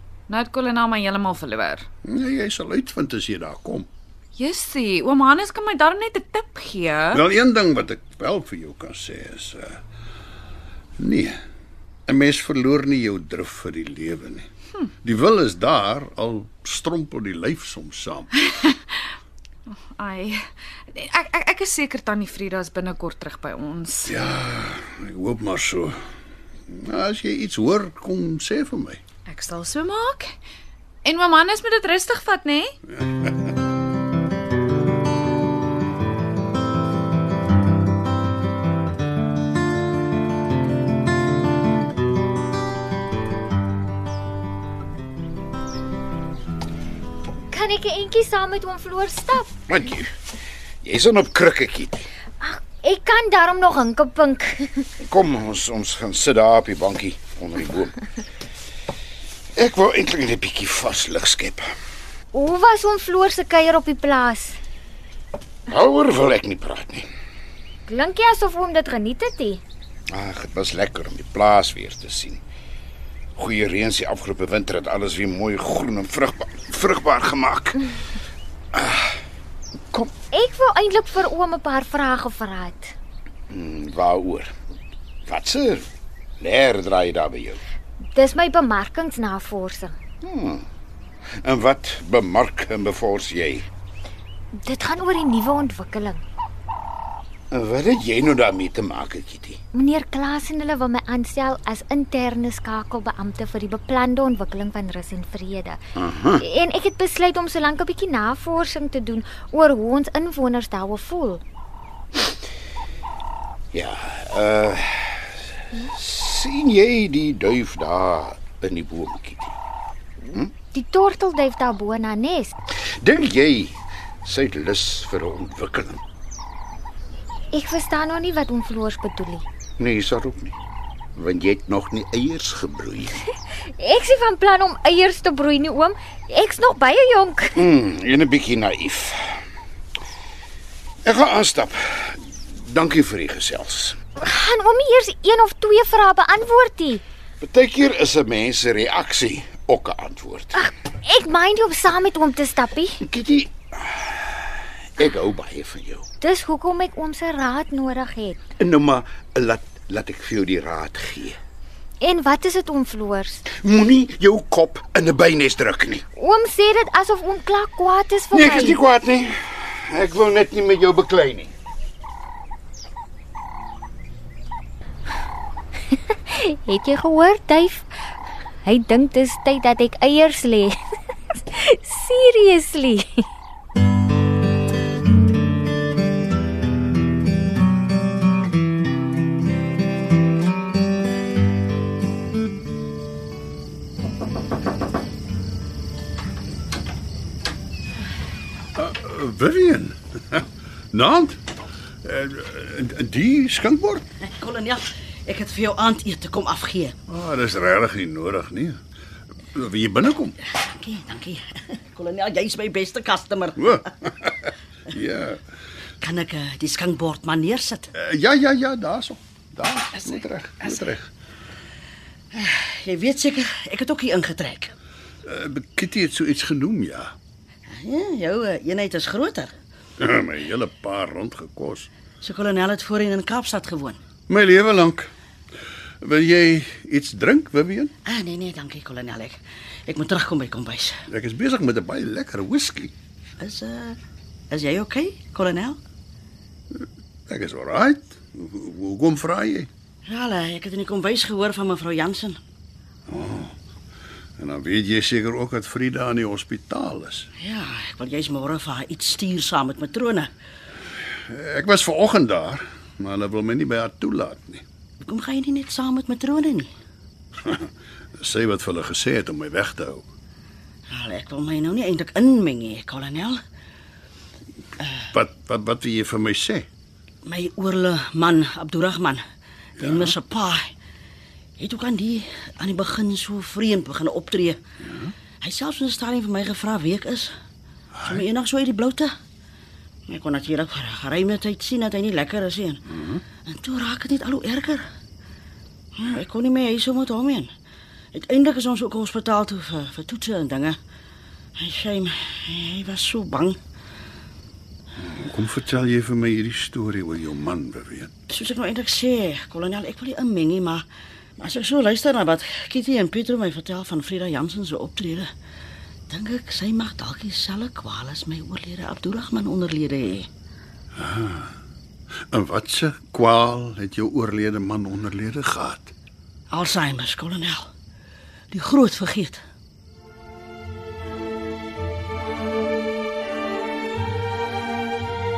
Nou het kolonel my heeltemal verloor. Nee, jy sal uitvind as jy daar kom. Jessie, oom Hannes kan my darm net 'n tip gee. Wel een ding wat ek wel vir jou kan sê is uh nee. 'n Mens verloor nie jou drif vir die lewe nie. Die wil is daar, al strompel die lyf soms saam. Ai. Ek ek ek is seker tannie Frida is binnekort terug by ons. Ek hoop maar so. Nou, as jy iets hoor, kom sê vir my. Ek sal so maak. En oom Hannes moet dit rustig vat, nê? Nee? Kan ek 'n entjie saam met oom Floor stap? Want jy jy's dan op krikketjie. Ag, ek kan daarom nog hinkepink. Kom ons ons gaan sit daar op die bankie onder die boom. Ek wou eintlik net 'n bietjie vars lug skep. Hoe was oom Floor se kuier op die plaas? Houer wil ek nie praat nie. Klink jy asof oom dit geniet het? He? Ag, dit was lekker om die plaas weer te sien. Goeie reëns die afgelope winter het alles weer mooi groen en vrugbaar vrugbaar gemaak. Ah, Kom, Ek wou eintlik vir oom 'n paar vrae gevra het. hmm, waaroor? Wat se leer draai jy daar by jou? Dis my bemarkingsnavorsing. En wat bemark en bevors jy? Dit gaan oor die nuwe ontwikkeling. En wat het jy nou daarmee te maak, Kitty? Meneer Klaas en hulle wil my aanstel as interne skakelbeampte vir die beplande ontwikkeling van rus en vrede. Aha. En ek het besluit om solank 'n bietjie navorsing te doen oor hoe ons inwoners daaroor voel. Ja, uh sien jy die duif daar in die boom, Kitty? Die tortelduif daarbo in haar nes. Dink jy sy het lus vir 'n ontwikkeling? Ek verstaan nog nie wat hom floors bedoel nie. Nee, is daar ook nie. Want jy het nog nie eiers gebroei nie. Ek sien van plan om eiers te broei nie, oom. Ek's nog baie jonk. Mm, en 'n bietjie naïef. Ek gaan aanstap. Dankie vir die gesels. Gaan oom nie eers een of twee vrae beantwoord nie. Partykeer is 'n mens se reaksie ook 'n antwoord. Ag, ek mind nie om saam met oom te stappie. Kitty, ek hou baie van jou. Dis hoekom ek oom se raad nodig het. En nou maar laat laat ek vir jou die raad gee. En wat is dit oom floors? Moenie jou kop in 'n bynes druk nie. Oom sê dit asof oom klaar kwaad is vir Nee, my. ek is nie kwaad nie. Ek wil net nie met jou beklei nie. Het jy gehoor, Duif? Hy dink dis tyd dat ek eiers lê. Seriously. Vivian. Nant. Eh, Die skinkbord? Nee, Kolonel, ek het vir jou aandete kom afgee. Ah, dis regtig nie nodig nie. Wil jy binnekom? Dankie, dankie. Kolonel, jy's my beste customer. O. ja. Kan ek eh, die skankbord maar neersit? Eh, Ja ja ja, daarso. Daar, net reg, net reg. Jy weet seker, ek het ook hier ingetrek. Eh, Kitty het so iets genoem, ja. Ja, jou eh, eenheid is groter. My hele paar rond gekos. So kolonel het voorheen in Kaapstad gewoon. My lewe lank. Wil jy iets drink, Vivian? Ah nee nee, dankie kolonel. Ek, ek moet terugkom by kombuis. Ek is besig met 'n baie lekker whisky. Is uh is jy okay, kolonel? Ek is alright. Ho- ho- Hoekom vra jy? Ja, la, ek het in die kombuis gehoor van mevrou Jansen. En dan weet jy seker ook dat Frida in die hospitaal is. Ja, ek wil jy's môre vir haar iets stuur saam met matrone. Ek was ver oggend daar, maar hulle wil my nie by haar toelaat nie. Hoekom gaan jy nie net saam met matrone nie? Sê wat vir hulle gesê het om my weg te hou. Al ek wil my nou nie eintlik inmeng nie, kolonel. Wat wat wat wil jy vir my sê? My oorle man, Abdurrahman, die ja. se pa. Het ook aan die aan die begin so vreemd begin optree. Ja. Hy het selfs in 'n stadium vir my gevra wie ek is. So my eendag so uit die bloute. Ek kon natuurlik vir geruime tyd sien dat hy nie lekker is nie. Mm -hmm. En toe raak dit net al hoe erger. Ja, ek kon nie meer hier so met hom heen. Uiteindelik is ons ook hospitaal toe vir, vir toetse en dinge. Hy sê hy was so bang. Kom vertel jy vir my hierdie storie oor jou man, Vivian. Soos ek nou eintlik sê, kolonel, ek wil nie inmeng nie, maar maar as ek so luister na wat Kitty en Pietro my vertel van Frida Jansen se optrede, dink ek sy mag dalk dieselfde kwaal as my oorlede Abdurrahman onderlede hê. En wat se kwaal het jou oorlede man onderlede gehad? Alzheimer, kolonel. Die groot vergeet.